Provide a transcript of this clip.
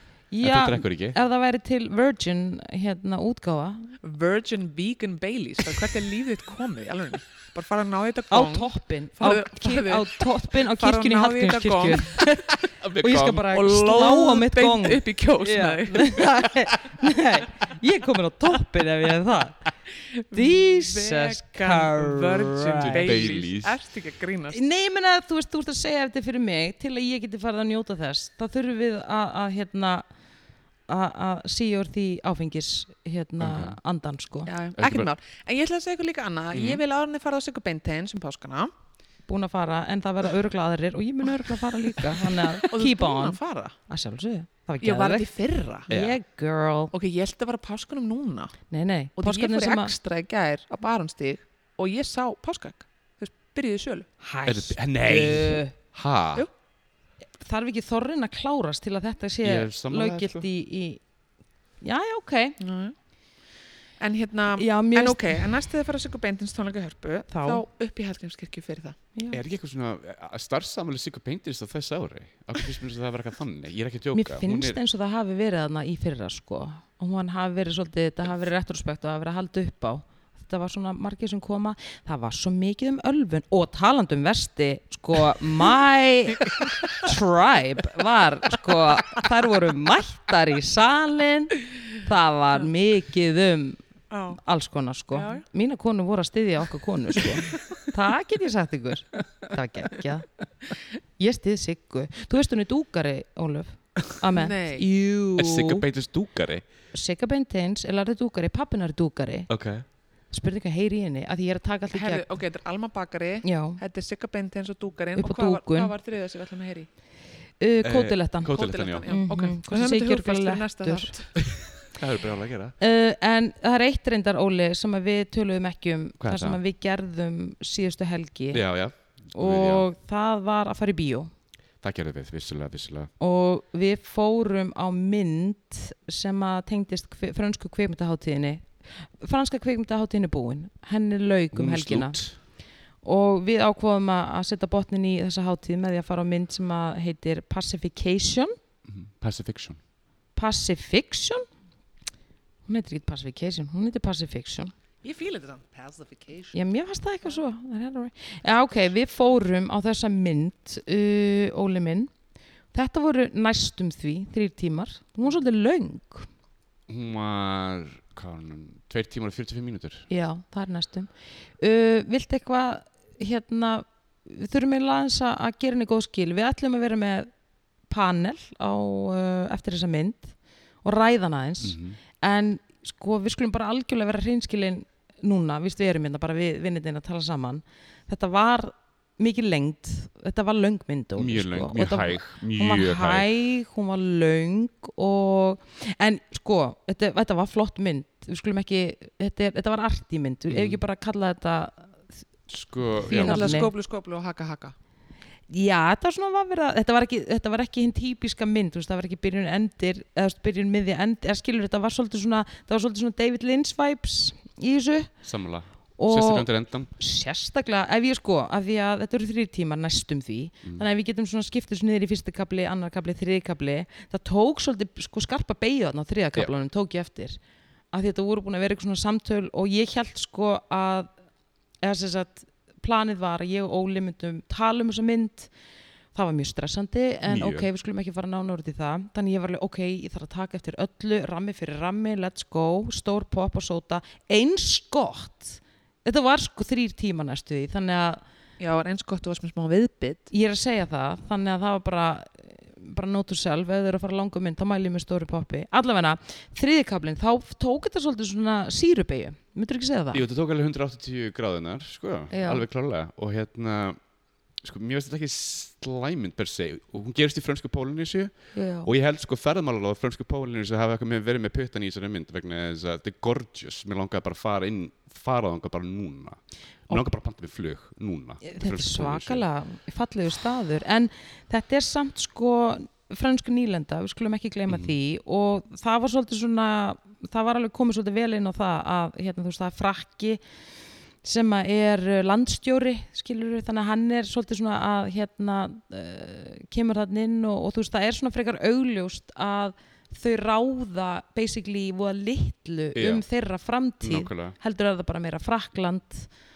En já, þú drekkur ekki. ef það væri til Virgin hérna útgáfa virgin vegan Baileys bara hvert er lífið þitt komið, alveg bara fara að ná í á þetta gong toppin á, Farðu- ki- farðu- á toppin á farðu kirkjunni í og náðu í þetta Hallgrímskirkju og ég skal bara og slá á mitt gong beint upp í kjós Já. yeah. Nei, nei, ég er komin á toppin ef ég er það Jesus Virgin Christ Baileys. Baileys Ertu ekki að grínast? Nei, ég meina að þú veist, þú ert að segja þetta fyrir mig til að ég geti farið að njóta þess þá þurfum við að, að hérna að- að síður því áfengis hérna andan sko Já, Ekki ekkert bara- Mhm. mál. En ég ætla að segja ykkur líka annað. Ég vil árinni fara á sig ykkur beintegin sem páskana. búin að fara en það verða örgla aðrir og ég mun örgla að fara líka þannig Og að þú ert keep búin on að fara. að sjálfsögðu, það var Ég var þetta geðvegt í fyrra. Já. yeah girl, Ok, ég held að fara á páskunum núna. nei nei Og því ég páskarnir fór sem að- ekstra í gær á Baronstíg og ég sá páskak. Þú veist, byrjuði í sölu. Er þetta- Nei. hættu Ha? Jú. þarf ekki þorrin að klárast til að þetta sé Ég er sammála þér, löggilt sko. í, í já já ok En hérna, já, mér en finnst- ok, en næst þegar fara á sig ykkur beintins tónleika í hörpu, þá, Þá. upp í Hallgrímskirkju fyrir það. já. Er ekki eitthvað svona eh, starfsamlega sigur beintirist á þess ári? Akkur finnst mér þess að það vera eitthvað þannig. Ég er ekki að mér djóka. Hún finnst er- eins og það hafi verið þarna í fyrra sko og hún hafi verið svolítið, þetta hafi verið retrospekt og hafi verið að halda upp á þetta var svona margir sem koma það var svo mikið um ölfun og talandi um vesti sko my tribe var sko þær voru mættar í salin það var mikið um Já. alls konar sko Já, já. mína konu voru að styðja okkar konu sko það get ég sagt ykkur það gekkja ég styð Siggu þú veist hún er dúkari Ólöf Amen. Nei. Jú. Er sigur beintirist dúkari? Sigga Beintins er lærið dúkari, pappinar dúkari Ok. spurði hvað heyri í henni að því ég er að taka allt í Herðu, gegn ok, þetta er Alma Bakari Já, Uh, Þetta er Sigga Beintens og Dúkarinn Upp og á hvað var, dúkun. hvað var þriðið sem við ætlum að heyri? uh, Eh, kótilettan kó- Kótilettan, já. Mhm. ok. Hvort Við höfum segir þetta hugfast gjörvallegt fyrir næsta aftur. þátt. Það er brjálega að gera uh, En það er eitt reyndar, Óli, sem að við töluðum ekki um Hvað er þar sem það? að við gerðum síðustu helgi Já, já og það var að fara í bíó Það gerðum við, vissulega, vissulega og við fórum á mynd sem að tengdist kve, fransku kveikmyndaháttíðinni franska kveikmyndaháttíðin er búin henni lauk um Hún helgina slút. og við ákvaðum að að setja botnin í þessa háttíð með því að fara á mynd sem að heitir Pacification Mhm. Pacifiction Pacifiction hún heitir ekki Pacification, hún heitir Pacifiction Ég fíla þetta. Pacification. Já, mér fannst það eitthvað svo. Það er alveg- Já, ok, við fórum á þessa mynd, uh, Óli minn. Þetta voru næstum því, þrýr tímar. Hún var svolítið löng. Hún var, hvað var hún, 2 tímar og 45 mínútur Já, það er næstum. Uh, viltu eitthvað, hérna, við þurfum eiginlega aðeins að að gera henni góð skil. Við ætlum að vera með panel á, uh, eftir þessa mynd og ræðan aðeins. Mhm. en sko við skulum bara algjörlega vera hreinskilin núna, víst við erum hérna bara við vinnitinn að tala saman þetta var mikið lengd þetta var löngmynd Óli, Mjög sko. löng, Og mjög þetta- hæg hún var Mjög hæg hæg, hún var löng og, en sko þetta, þetta var flott mynd við skulum ekki, þetta, er, þetta var arti mynd mm. ef Mhm. ekki bara kalla þetta Sko, Þín já, alveg. Kallar nafni. skóplu, skóplu og haka, haka. Já, þetta var svona var verið að, þetta var ekki, þetta var ekki hinn típiska mynd, þú veist, það var ekki byrjun endir, eða þú veist, byrjun miði endir, eða skilur þetta var svolítið svona, það var svolítið svona David Lynch vibes í þessu sammála og Sérstaklega undir endan sérstaklega, ef ég sko, af því að þetta eru þrýr tímar næstum því, þannig að við getum svona skipt þessu niður í fyrsta kapli, annar kapli, þriði kapli, það tók svolítið sko skarpa beigja þarna á þriða kaplanum, tók ég eftir, af því þetta voru búin að vera eitthvað svona samtöl og ég held sko að, eða sem sagt, planið var að ég og Óli myndum tala um þessa mynd, það var mjög stressandi en Mjög. ok, við skulum ekki fara nánar út í það þannig ég var alveg, ok, ég þarf að taka eftir öllu rammi fyrir rammi, let's go, stór pop og sóta, eins gott þetta var sko þrýr tíma næstu því þannig að Já, var eins gott þú varst með smá viðbytt. ég er að segja það þannig að það var bara bara notu sjálf, ef þau eru að fara langa mynd þá mæli ég með stóri poppi, allavega þriðikablin, þá tók þetta svolítið svona sírubeyju, myndur ekki segja það? Jú, þetta tók alveg 180 gráðunar, sko, Já. alveg klálega og hérna, sko, mér finnst þetta ekki slæmynd per se og hún gerist í frönsku Pólunísju Já. og ég held sko ferðamálalega að frönsku Pólunísju hafa eitthvað með verið með puttan í þessari mynd vegna þess að þetta er gorgeous, mér langaði bara að fara inn, fara þangað bara núna Og- mér langaði bara að panta við flug núna til þetta er frönsku Pólýnesíu. svakalega fallegu staður en þetta er samt sko fransku nýlenda, við skulum ekki gleyma Mhm. því og það var svolítið svona það var alveg komið svolítið vel inn á það að hérna, þú veist, það er frakki sem að er uh, landstjóri skilur þannig að hann er svolítið svona að hérna uh, kemur þann inn og, og þú veist, það er svona frekar augljóst að þau ráða basically voða litlu Já. um þeirra framtíð Nákvæmlega, heldur er það bara meira Frakland